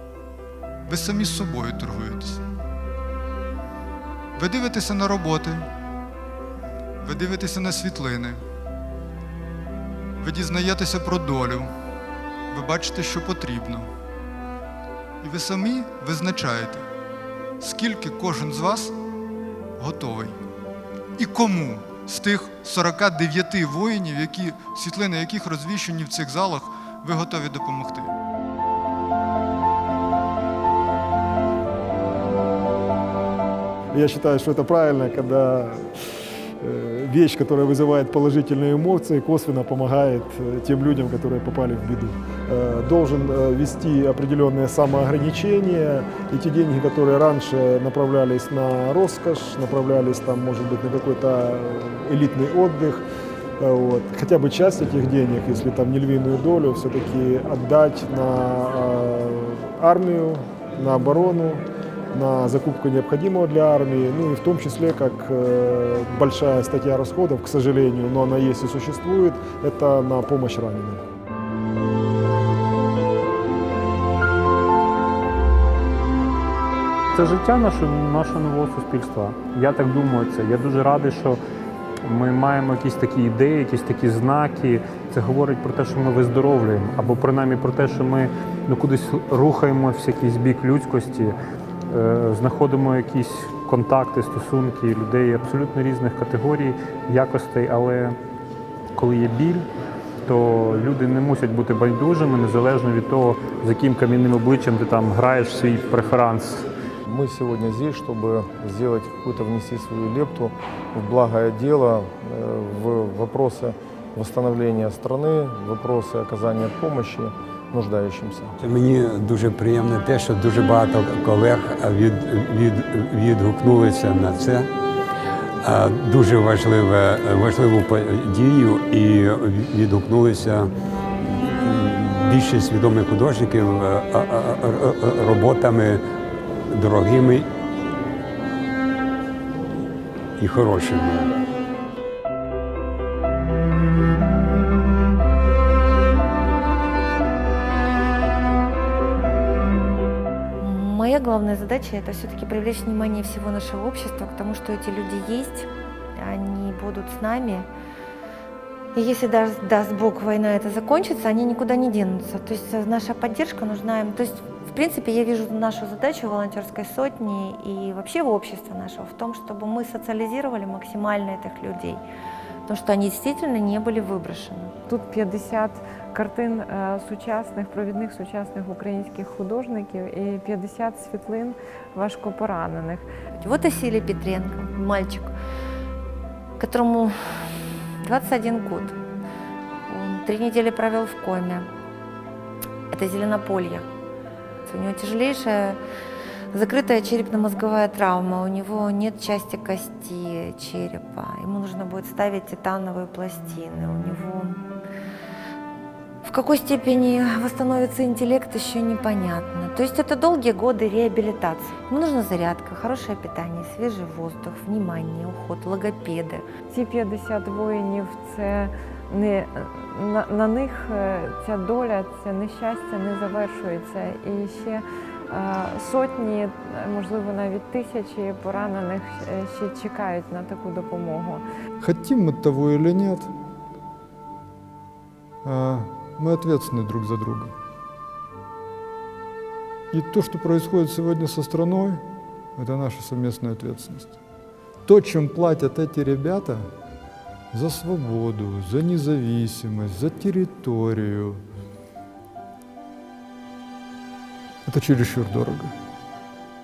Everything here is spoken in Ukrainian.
Ви самі з собою торгуєтесь. Ви дивитеся на роботи, ви дивитеся на світлини, ви дізнаєтеся про долю, ви бачите, що потрібно. І ви самі визначаєте, скільки кожен з вас готовий. І кому з тих 49 воїнів, які, світлини яких розвішені в цих залах, ви готові допомогти. Я считаю, что это правильно, когда э, вещь, которая вызывает положительные эмоции, косвенно помогает э, тем людям, которые попали в беду. Э, должен вести определенные самоограничения, и деньги, которые раньше направлялись на роскошь, направлялись там, может быть, на какой-то элитный отдых, вот. Хотя бы часть этих денег, если там не львиную долю, все-таки отдать на э, армию, на оборону, на закупку необходимого для армии, ну и в том числе, как э, большая статья расходов, к сожалению, но она есть и существует, это на помощь раненым. Це життя нашого, нашого нового суспільства. Я так думаю, це. Я дуже радий, що ми маємо якісь такі ідеї, якісь такі знаки. Це говорить про те, що ми виздоровлюємо, або принаймні про те, що ми ну, кудись рухаємося в якийсь бік людськості, е, знаходимо якісь контакти, стосунки людей абсолютно різних категорій, якостей, але коли є біль, то люди не мусять бути байдужими, незалежно від того, з яким кам'яним обличчям ти там граєш свій преферанс. Мы сегодня здесь, чтобы сделать какую-то, внести свою лепту в благое дело, э, в вопросы восстановления страны, вопросы оказания помощи нуждаючимся. Мені дуже приємно те, що дуже багато колег від, від, відгукнулися на це. Дуже важливе, важливу подію і відгукнулися більшість відомих художників е, е, е, роботами дорогими і хорошими. Моя главная задача это все-таки привлечь внимание всего нашего общества к тому, что эти люди есть, они будут с нами. Если даст, даст Бог, война это закончится, они никуда не денутся. То есть э, наша поддержка нужна им. То есть, в принципе, я вижу нашу задачу волонтерской сотни и вообще общества нашего в том, чтобы мы социализировали максимально этих людей, потому что они действительно не были выброшены. Тут 50 картин э, сучасних, провідних сучасних українських художників і 50 світлин важко поранених. Вот Василий Петренко, мальчик, которому 21 год. Он три недели провел в коме. Это Зеленополье. У него тяжелейшая закрытая черепно-мозговая травма. У него нет части кости черепа. Ему нужно будет ставить титановые пластины. У него какой степени восстановится интеллект, еще непонятно. То есть это долгие годы реабилитации. Ему нужна зарядка, хорошее питание, свежий воздух, внимание, уход, логопеди. Ці 50 воїнів це не на, на них е, ця доля, це нещастя не завершується. І ще е, Сотні, можливо, навіть тисячі поранених е, ще чекають на таку допомогу. Хотим ми того чи ні, мы ответственны друг за друга. И то, что происходит сегодня со страной, это наша совместная ответственность. То, чем платят эти ребята за свободу, за независимость, за территорию, это чересчур дорого.